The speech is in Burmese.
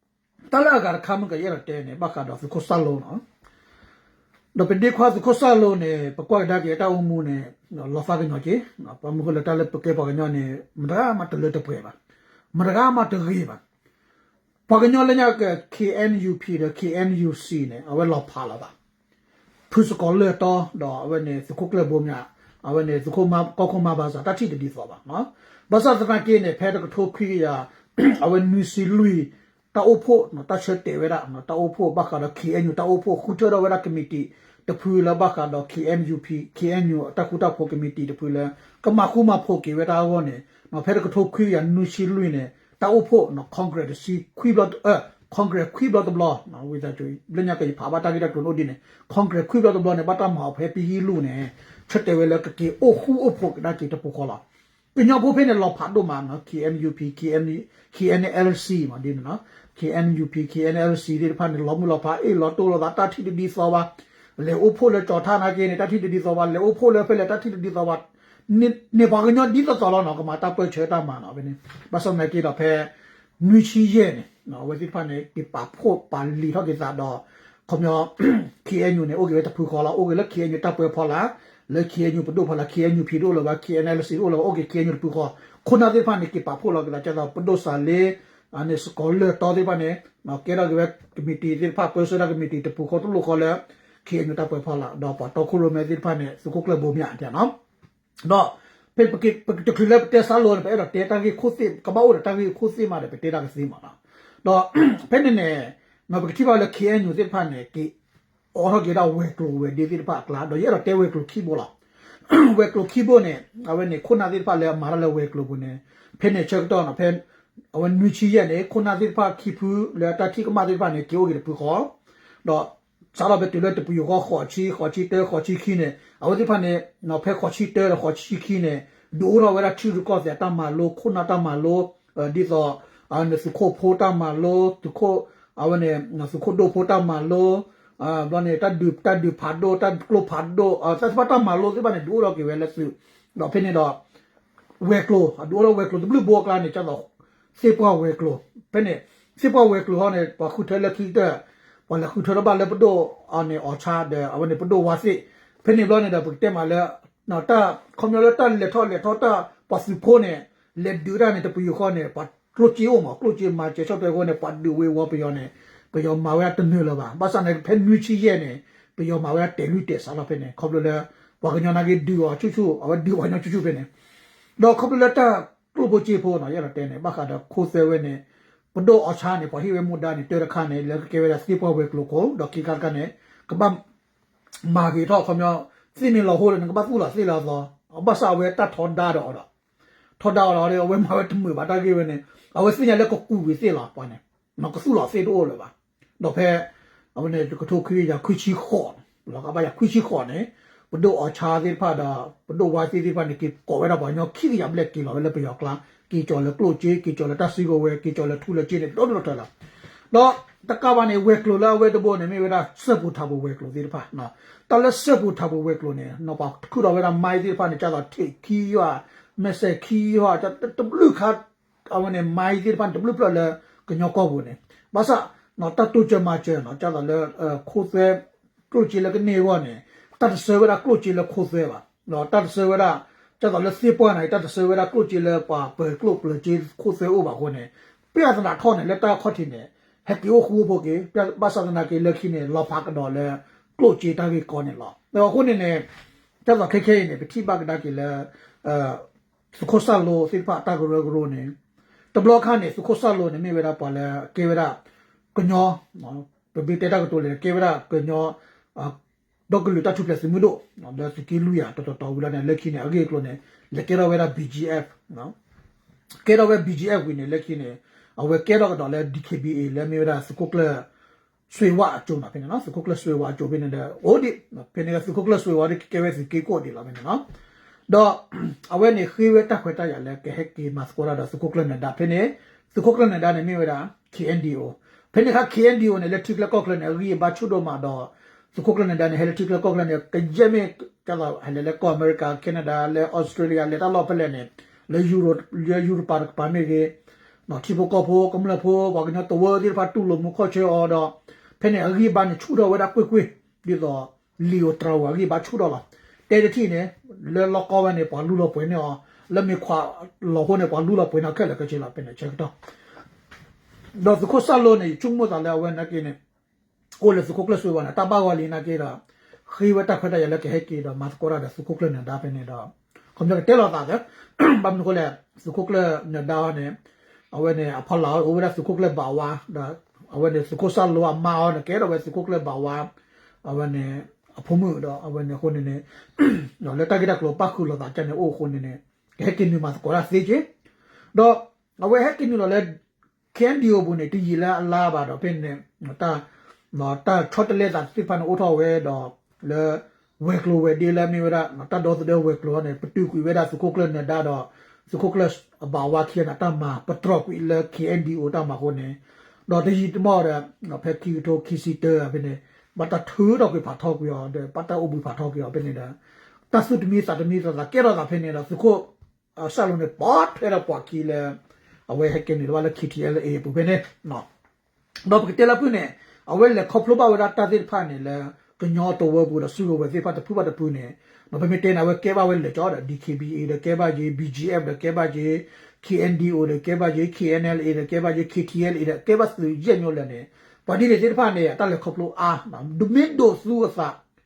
တလာကခမ်းကရတဲ့နေဘကတော့စကိုဆာလုံးနော်တော့ပဒီခွာစကိုဆာလုံးနေပကွာဒါကေတာအမှုနေလောဖာကညောချေပမခလတလည်းပကေပကညောနေမဒရာမတလတပွဲပါမဒရာမတရေပါပကညောလည်းညက KNUP တဲ့ KNUC နေအဝဲလောဖာလာပါဖုစကောလေတော့တော့အဝဲနေစခုကလေဘုံမြအဝဲနေစခုမကောခုမဘာသာတတိတတိဆိုပါနော်ဘာသာစကကေနေဖဲတကထိုခွေရ အဝဲနူစီလူီတာအိုဖို့နော်တချက်တေဝရနော်တာအိုဖို့ဘခါတော့ KNU တာအိုဖို့ခုချတော့ဝရကမတီတဖူလဘခါတော့ KMUP KNU တခုတာဖို့ကမတီတဖူလကမခုမဖို့ကေဝတာဝနေနော်ဖဲတကထိုခွေရနူစီလူီနေတာအိုဖို့နော် Congress စီခွေဘတ်အဲ Congress ခွေဘတ်ဘလောနော်ဝိဇာကျွေးလညကေဖာဘာတာကိတကလို့ဒီနေ Congress ခွေဘတ်ဘလောနေဘတာမဟဖဲပီဟီလူနေချက်တေဝလကကေအိုခုအိုဖို့ကဒါကိတပခေါ်လာ pinyo bu phin lo phat do ma no KMUP KN KNLC มาดิเนาะ KNUP KNLC ดิพานลอมลอพาเอลอโตลอตาทิดีซอวาเลโอโพเลจอทานาเกเนตาทิดีซอวาเลโอโพเลเฟเลตาทิดีซอวาနေနေဘာကညဒီတော့တော်လာတော့ကမှာတပ်ပွဲချဲတာမှာတော့ဘယ်နေဘာစမဲ့ကြတော့ဖဲနွေချီရဲ့နော်ဝစီဖာနေကပဖို့ပါလီတော့ကြတော့ခမော KNU နဲ့ OK တဖူခေါ်လာ OK လက် KNU တပ်ပွဲဖော်လာ le kienyu pdo phala kienyu pido lo ba kienel si lo oge kienyu pu kho khona de phane ki pa pho lo la chada pdo sa le ane scholar to de bane ma kera ge committee de pha ko so ra committee te pu kho to lo kho le kienyu ta pa phala do pa to khu lo me de phane su ko kle bo mya ja no do pe pe ke pe te kle te sa lo pe ra te ta ki khu si ka ba o ta ki khu si ma de pe te ra ki si ma na do pe ne ne ma pe ki ba le kienyu de phane ki တာကြီးခုစစ်ကမောတာကြီးခုစစ်မှာတယ်တေတာကစီမှာနော်တော့ဖက်နေနေနော်ပကတိပါလေ KNU ဒီဖာနေကေအော်ဟောကေတာဝဲကလိုဝဲဒီဒီဖာကလာတော့ရတော့တဲဝဲကလိုခီဘောလာဝဲကလိုခီဘောနေအဝဲနေခုနာဒီဖာလေမာရလေဝဲကလိုဘုန်နေဖက်နေချက်တော့နော်ဖက်အဝဲနူချီရဲ့နေခုနာဒီဖာခီဖူလေတာတိကမာဒီဖာနေကေိုကေပူခေါ်တော့စားတော့ပဲတူလက်တပူရောခေါ်ချီခေါ်ချီတဲခေါ်ချီခီနေအဝဒီဖာနေနော်ဖဲခေါ်ချီတဲခေါ်ချီခီနေဒူရောဝရချီရကောတဲ့တမလို့ခုနာတမလို့ဒီတော့အန်စခိုဖိုတမလို့သူခိုအဝနေနစခိုဒိုဖိုတမလို့ အာဘာနေတတ်ဒူတတ်ဒူဖာဒိုတတ်ကလိုဖာဒိုအဆက်ဖတ်တမလို့ဒီဘာနေဒူရောကေဝဲလက်စုတော့ဖင်းနေတော့ဝဲကလိုဒူရောဝဲကလိုဘလူဘောကလာနေချတော့စေပွားဝဲကလိုဖင်းနေစေပွားဝဲကလိုဟောနေပခုထဲလက်ခီတဲ့ wala khu thora ba le podo ane ocha de awne podo wasi phene blo ne da pukte ma le na ta khomyo le ta le tho le tho ta pasu pho ne le dura ne ta pu yo kho ne pa klo chi o ma klo chi ma che chot de ko ne pa du we wo pe yo ne pe yo ma wa ta ne lo ba ba sa ne phe nyu chi ye ne pe yo ma wa te lu te sa la phe ne khom lo le wa ga nya na ge du wa chu chu awa du wa nya chu chu phe ne do khom lo ta klo bo chi pho na ya ra te ne ba kha da kho se we ne ပဒိုအချာနေပဟိဝေမူဒါနေတေရခါနေလက်ကေဝရစတိပေါ်ဝေကလိုကိုဒေါကီကာကနေကပမာဂီတော့ခမောစိနေလောဟိုရနကပပူလာစိလာသောအဘဆာဝေတတ်ထွန်ဒါတော့တော့ထော်ဒါတော့လေဝေမဝတ်မှုဘာတာကေဝနေအဝစိညာလက်ကိုကူဝေစိလာပွားနေနော်ကဆူလာစိတော့လေပါ တော့ဖဲအဝနေကထိုခရီးရခွချီခေါ်လောကဘာရခွချီခေါ်နေပဒိုအချာသေးဖာဒါပဒိုဝါစီသေးဖာနေကေကိုဝဲတော့ဘာညောခိရဘလက်ကေလောလည်းပြောကလာကီကျော်လည်းကလို့ကြီးကီကျော်လည်းတဆီကိုဝဲကီကျော်လည်းထူလည်းကြီးတယ်တော့တော့ထွက်လာတော့တကဘာနေဝဲကလို့လာဝဲတဘောနေမိဝဲတာစက်ဘူးထားဖို့ဝဲကလို့ဒီတဖာနော်တလည်းစက်ဘူးထားဖို့ဝဲကလို့နေနော်ပါခုတော့ဝဲတာမိုင်းဒီတဖာနေကြတော့ထိခီရွာမက်ဆက်ခီရွာတဘလူခတ်အဝနေမိုင်းဒီတဖာတဘလူပလလကညောကောဘူးနေဘာသာ နော်တတ်တူကြမှာကျနော်ကြတော့လဲခိုးသွဲကလုတ်ကြီးလည်းကနေဝနဲ့တတ်ဆွဲဝရကလုတ်ကြီးလည်းခိုးသွဲပါနော်တတ်ဆွဲဝရကြတော့လဲစီပွားနိုင်တတ်ဆွဲဝရကလုတ်ကြီးလည်းပါဘယ်ကလုတ်ပလကြီးခိုးသွဲဥပါခွနဲ့ပြဿနာထောင်းနဲ့လက်တာခေါတင်နဲ့ဟက်ကိုခုဖို့ကေပြပဿနာကေလက်ခိနဲ့လောဖကတော့လဲကလုတ်ကြီးတာကေကောနေလောတော့ခုနဲ့နဲ့ကြတော့ခဲခဲနဲ့ပတိပကတာကေလည်းအဲစကောဆာလိုစိဖာတာဂရိုဂရိုနဲ့တဘလခါနဲ့စကောဆာလိုနဲ့မြေဝရပါလဲကေဝရ ကညောပဘေတက်တာကတိုလေကေဗရာကညောဒေါကလူတာချူပလက်စမူဒိုနော်ဒါစကီလူရတော်တော်တော်ဝလာနဲ့လက်ခင်းနဲ့အဂေကလိုနဲ့လက်ကေရဝဲရာ BGF နော်ကေရဝဲ BGF ဝင်နေလက်ခင်းနဲ့အဝဲကေရကတော့လဲ DKBA လဲမြေရာစကုတ်လာဆွေဝါအကျုံပါပဲနော်စကုတ်လာဆွေဝါအကျုံပဲနဲ့အိုဒီဖနေကစကုတ်လာဆွေဝါရကေဝဲစကေကိုဒီလာမယ်နော်တော့အဝဲနေခေဝဲတက်ခွဲတက်ရလဲကေဟက်ကီမစကောရာဒါစကုတ်လာနဲ့ဒါဖနေစကုတ်လာနဲ့ဒါနဲ့မြေရာ KNDO ဖြစ်နေခ KNDO နဲ့လက်ထစ်လက်ကော့ကလနဲ့ရီဘာချူတော့မှာတော့စကုကလန်ဒန်ဟယ်လတီကလကောကလန်ကကြမေကလာဟယ်လေကောအမေရိကကနေဒါလေဩစတြေးလျလေတာလောပလက်နေလေယူရိုလေယူရိုပါကပါမေကေနော်တီဘောကဖိုကမလဖိုဘာကညတဝဒီဖတ်တူလိုမခေါ်ချေအော်တော့ဖဲနေအကြီးဘာနေချူတော့ဝဒကွေကွေဒီတော့လီယိုထရာဝါကြီးဘာချူတော့လားတဲတတိနေလဲလောကောဝနေပါလူလောပွင့်နေအော်လက်မခွာလောဟိုနေပါလူလောပွင့်နာခက်လကချေလာပနေချက်တော့ တော့ဒီကိုဆာလိုနေချုံမတာလဲဝဲနာကိနေကိုလေစကုကလဆွေဝနာတဘာဝလီနာကေတာခိဝတာခတာရလက်ခဲကေတော့မတ်ကောရာဒစကုကလနေတာပနေတော့ comme que telo ta de bam ko le su ko le na da ne awe ne aphala o wa su ko le ba wa da awe ne su ko sa lo ma o ne ke do we su ko le ba wa awe ne အဖို့မှုတော့အဝနေခုနေနေတော့လက်တကိတကလောပတ်ခုလောတာကျန်နေအိုခုနေနေဟက်ကင်းနီမှာကောရာ စေချေတော့အဝဲဟက်ကင်းနီလောလဲကန်ဒီယိုဘူးနေတီလာအလာပါတော့ပင်နေတာမတာချော့တလက်တာစပန်အိုထောဝဲတော့လဲဝဲကလိုဝဲဒီလာမီဝရမတာတော့တဲ့ဝဲကလိုနေပတူကွေဝဲတာစကိုကလနေဒါတော့စကိုကလအဘာဝခိနာတမပထရကွေလ KNDO တမခုနေတော့တကြီးတမော်ရဖက်ကီတိုခီစီတာဘယ်နေဘတ်တထူတော့ပြဖတ်ထောက်ပြောတယ်ပတ်တာအဘူ ဖတ်ထောက်ပြောဘယ်နေတာတဆုတမီစတမီစတာကဲတော့ဖနေတော့စကိုဆာလုံးနေပတ်ဖဲတော့ပွားကီလေအဝဲဟက်ကနေတော့လခီတီအလအေပူဘယ်နေနော်တော့ပကတဲလာပုနေအဝဲလေခေါပလိုပါဝရတာတိဖာနေလေကညောတော့ဝဘူးတော့စုလို့ပဲဖေဖတ်တဖူပတ်တပူနေနော်ပမေတဲနာဝဲကဲပါဝဲလေကြောတာ DKBA တဲ့ကဲပါကြီး BGF တဲ့ကဲပါကြီး KNDO တဲ့ကဲပါကြီး KNLA တဲ့ကဲပါကြီး KTLA တဲ့ကဲပါစုညညိုလည်းနေပါဒီလေတိဖာနေတက်လေခေါပလိုအာဒုမင်ဒိုစုအစာ